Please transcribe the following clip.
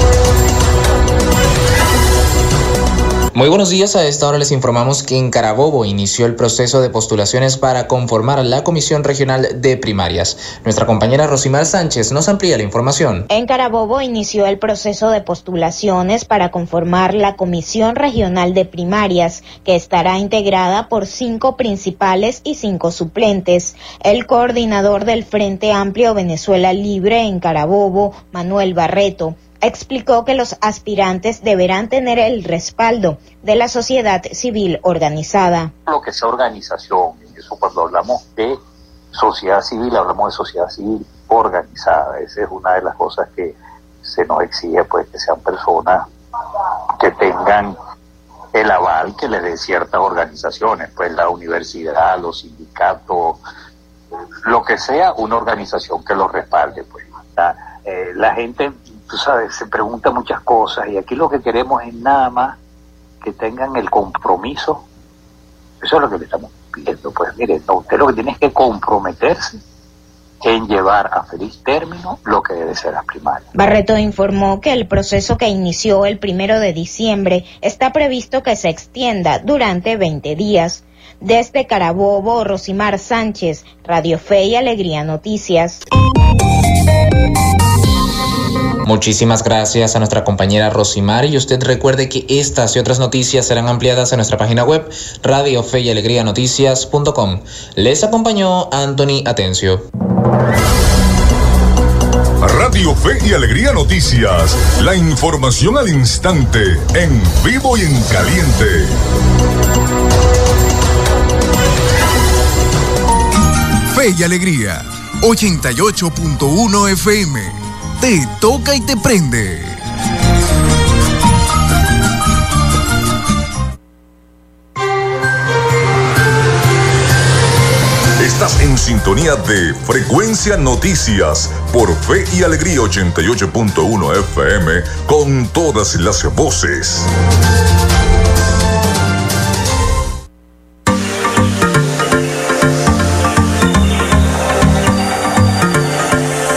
Muy buenos días, a esta hora les informamos que en Carabobo inició el proceso de postulaciones para conformar la Comisión Regional de Primarias. Nuestra compañera Rosimar Sánchez nos amplía la información. En Carabobo inició el proceso de postulaciones para conformar la Comisión Regional de Primarias, que estará integrada por cinco principales y cinco suplentes. El coordinador del Frente Amplio Venezuela Libre en Carabobo, Manuel Barreto, explicó que los aspirantes deberán tener el respaldo de la sociedad civil organizada. Lo que sea organización, eso cuando hablamos de sociedad civil, hablamos de sociedad civil organizada. Esa es una de las cosas que se nos exige, pues, que sean personas que tengan el aval que les dé ciertas organizaciones, pues la universidad, los sindicatos, lo que sea, una organización que los respalde, pues. Eh, la gente, tú sabes, se pregunta muchas cosas y aquí lo que queremos es nada más que tengan el compromiso. Eso es lo que le estamos pidiendo. Pues mire, usted lo que tiene es que comprometerse en llevar a feliz término lo que debe ser las primarias. Barreto informó que el proceso que inició el primero de diciembre está previsto que se extienda durante 20 días. Desde Carabobo, Rosimar Sánchez, Radio Fe y Alegría Noticias. Muchísimas gracias a nuestra compañera Rosimar y usted recuerde que estas y otras noticias serán ampliadas en nuestra página web Radio Fe y Alegría Noticias.com. Les acompañó Anthony Atencio. Radio Fe y Alegría Noticias, la información al instante, en vivo y en caliente. Fe y Alegría, 88.1 FM te toca y te prende. Estás en sintonía de Frecuencia Noticias por Fe y Alegría 88.1 FM con todas las voces.